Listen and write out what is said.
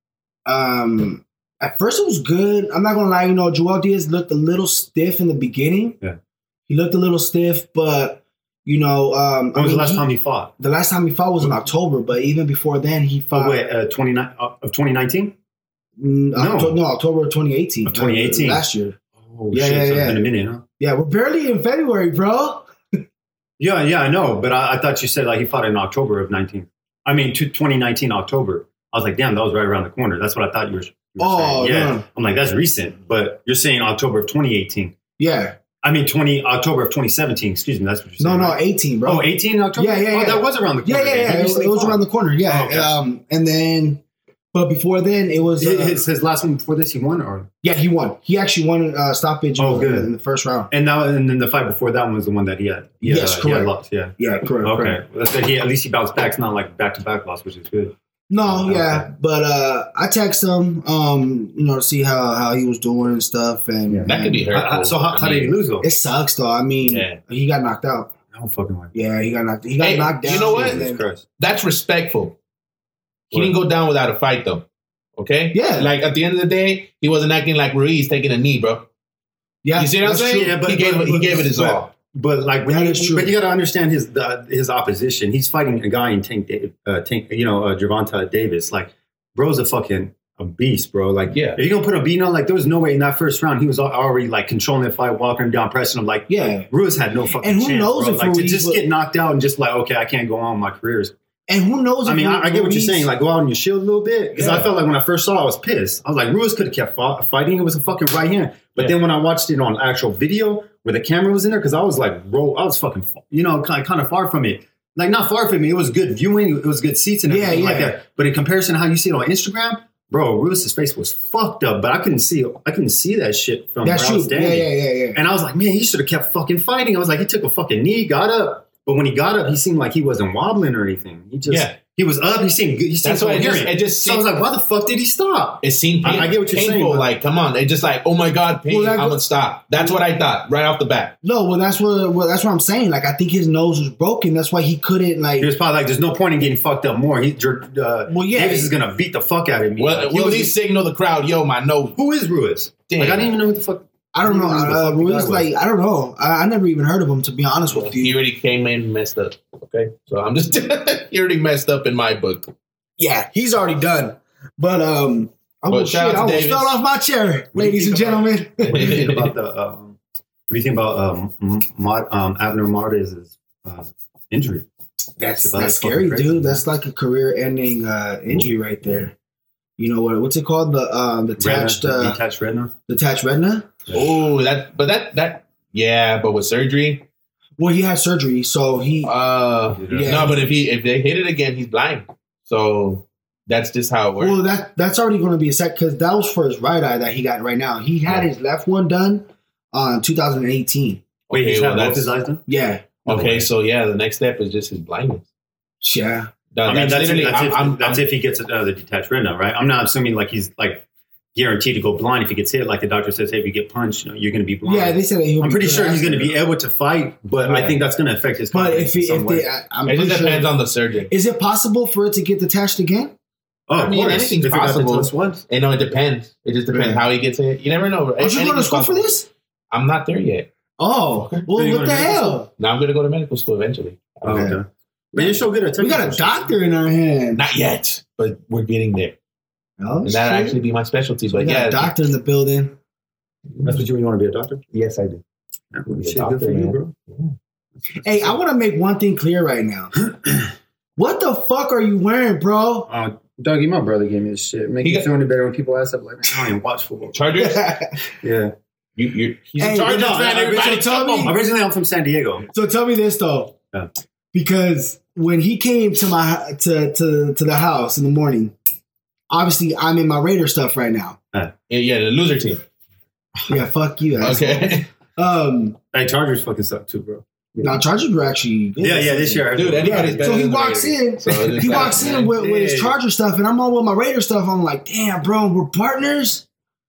um at first it was good. I'm not gonna lie, you know, Joel Diaz looked a little stiff in the beginning. Yeah. He looked a little stiff, but You know, um, I When was mean, the last he- time he fought? The last time he fought was in October, but even before then, he fought. Oh, wait, uh, 29, uh, of 2019? mm, Octo- No. no, October of 2018. Of 2018. Last year. Oh, Yeah, yeah, so it's yeah. been a minute, huh? Yeah, we're barely in February, bro. Yeah, yeah, I know. But I, I thought you said like he fought in October of 19. I mean, to 2019, October. I was like, damn, that was right around the corner. That's what I thought you were, you were Oh, saying. Yeah. no. I'm like, that's recent. But you're saying October of 2018. Yeah. I mean, 20 October of 2017. Excuse me. That's what you're No, saying. no, right? 18, bro. Oh, 18 October? Yeah, yeah, Oh, yeah. that was around the Yeah, corner. yeah, then. yeah. He It was, recently it was fought. around the corner. Yeah. Oh, okay. Um, and then, but before then, it was. His- uh, his, his last one before this, he won, or yeah, he won. He actually won uh, stoppage Oh, in, good. in the first round. and now and then the fight before that one was the one that he had. he had, Yes, uh, he had correct. lost, yeah. Yeah, correct. Okay, correct. well, that's good. He at least he bounced back. It's not like back to back loss, which is good. No, Okay. yeah, but uh, I text him, um, you know, to see how, how he was doing and stuff, and That could be Uh, hurtful. so how, how I did he mean, lose though? It sucks though. I mean, Yeah. he got knocked out. No fucking way. Yeah, he got knocked. He got Hey, knocked down. you know what? and Jesus then- Christ. That's respectful. He What? didn't go down without a fight, though. Okay. Yeah. Like at the end of the day, he wasn't acting like Ruiz taking a knee, bro. yeah, You see what I'm that's saying? true. Yeah, but- he gave but- it. He but- gave it his but- all. But like, when That you, is true. But you got to understand his the, his opposition. He's fighting a guy in Tank, Da- uh, Tank, you know, uh, Gervonta Davis. Like, bro's a fucking a beast, bro. Like, Yeah. if you gonna put a beat on, like, there was no way in that first round he was al- already like controlling the fight, walking him down, pressing him. Like, yeah. Ruiz had no fucking. And who chance, knows bro. if like to Ruiz just would- get knocked out and just like, okay, I can't go on with my career. is And who knows? I if mean, I, I get what you're Ruiz- saying. Like, go out on your shield a little bit. Because Yeah. I felt like when I first saw it, I was pissed. I was like, Ruiz could have kept fought, fighting. It was a fucking right hand. But Yeah. then when I watched it on actual video where the camera was in there, because I was like, roll, I was fucking, fa- you know, kind of, kind of far from it. Like, not far from me. It was good viewing. It was good seats and Yeah, everything like yeah. that. But in comparison to how you see it on Instagram, bro, Ruiz's face was fucked up. But I couldn't see, I couldn't see that shit from That's where I true. was Yeah, standing. yeah, yeah, yeah. And I was like, man, he should have kept fucking fighting. I was like, he took a fucking knee, got up. But when he got up, he seemed like he wasn't wobbling or anything. He just, Yeah. he was up. He seemed good. He seemed That's why it coherent. just it just so I was seemed, like, why the fuck did he stop? it seemed I- I pain, get what you're saying, painful. but- like, come on, it just like, oh my god, pain. Well, that I'm go- gonna stop. That's what I thought right off the bat. No, well, that's what. Well, that's what I'm saying. Like, I think his nose was broken. That's why he couldn't. Like, He was probably like, there's no point in getting fucked up more. He, jer- uh, Well, yeah. Davis is gonna beat the fuck out of me. Well, Like, he will was- he signal the crowd? Yo, my nose. who is Ruiz? Damn. Like, I didn't even know who the fuck. I don't Who know. the Uh, fuck the guy Ruiz, was? like, I don't know. I, I never even heard of him to be honest with He you. already came in and messed up. Okay, so I'm just he already messed up in my book. Yeah, he's already done. But um, oh shit, But shout out I to almost Davis. fell off my chair, What do you ladies and think about- gentlemen. What do you think about the? Um, what do you think about um, M- Mod, um, Abner Martez's uh, injury? About That's that's that fucking scary, crazy, dude. man. That's like a career-ending uh, injury right there. You know what? What's it called? The um, detached Retina, uh, detached retina. detached retina. Oh, that but that that yeah, but with surgery, Well, he had surgery, so he. uh, Yeah. no. But if he if they hit it again, he's blind. So that's just how it works. well, that that's already going to be a set because that was for his right eye that he got right now. He had his left one done uh, on 2018. Wait, he's well, had both that's- his eyes done. Yeah, okay. So yeah, the next step is just his blindness. yeah. No, I mean, that's, that's, if, Uh, I'm- I'm- that's I'm- if he gets another detached retina, right? I'm not assuming like he's like guaranteed to go blind if he gets hit. Like the doctor says, hey, if you get punched, you know, you're going to be blind. Yeah, they said that he. would I'm be pretty good sure he's after. going to be able to fight, but I Yeah. think that's going to affect his. But if confidence in he, some if way. they, I, I'm It pretty just depends sure. on the surgeon. Is it possible for it to get detached again? oh, I mean, anything's If it got the possible. touch once. You know, it depends. It just depends Yeah. how he gets it. You never know. Are you going to Anything's school for possible. this? I'm not there yet. Oh, well, you what going the to medical hell? Now I'm going to go to medical school eventually. Oh, okay. But you're so good at. We got a technical doctor in our hand. Not yet, but we're getting there, Oh, and that shit. actually be my specialty. we But got yeah, a doctor in the building. shit. That's what you, you want to be a doctor. yes, I do. Yeah, Be a shit, doctor, good for you, man. bro. Hey, I want to make one thing clear right now. what the fuck are you wearing, bro? Oh, Dougie, my brother gave me this shit. Make He you got- feel any better when people ask up like, man, I don't even watch football. Chargers. Yeah. You, you're, he's Hey, a Chargers no, fan. no, Everybody, Richard, tell come on. me- Originally, I'm from San Diego. so tell me this though, Yeah. because when he came to my to to to the house in the morning, obviously I'm in my Raider stuff right now. Yeah, yeah, the loser team. Yeah, fuck you. ass. Okay, Um, Hey, Chargers fucking suck too, bro. now Chargers were actually good. Yeah, yeah, this year, dude, anybody's Yeah, better. so he than the walks Raiders. in. So it's just He like, walks in man, with, with his Hey. Charger stuff, and I'm all with my Raider stuff. I'm like, damn, bro, we're partners.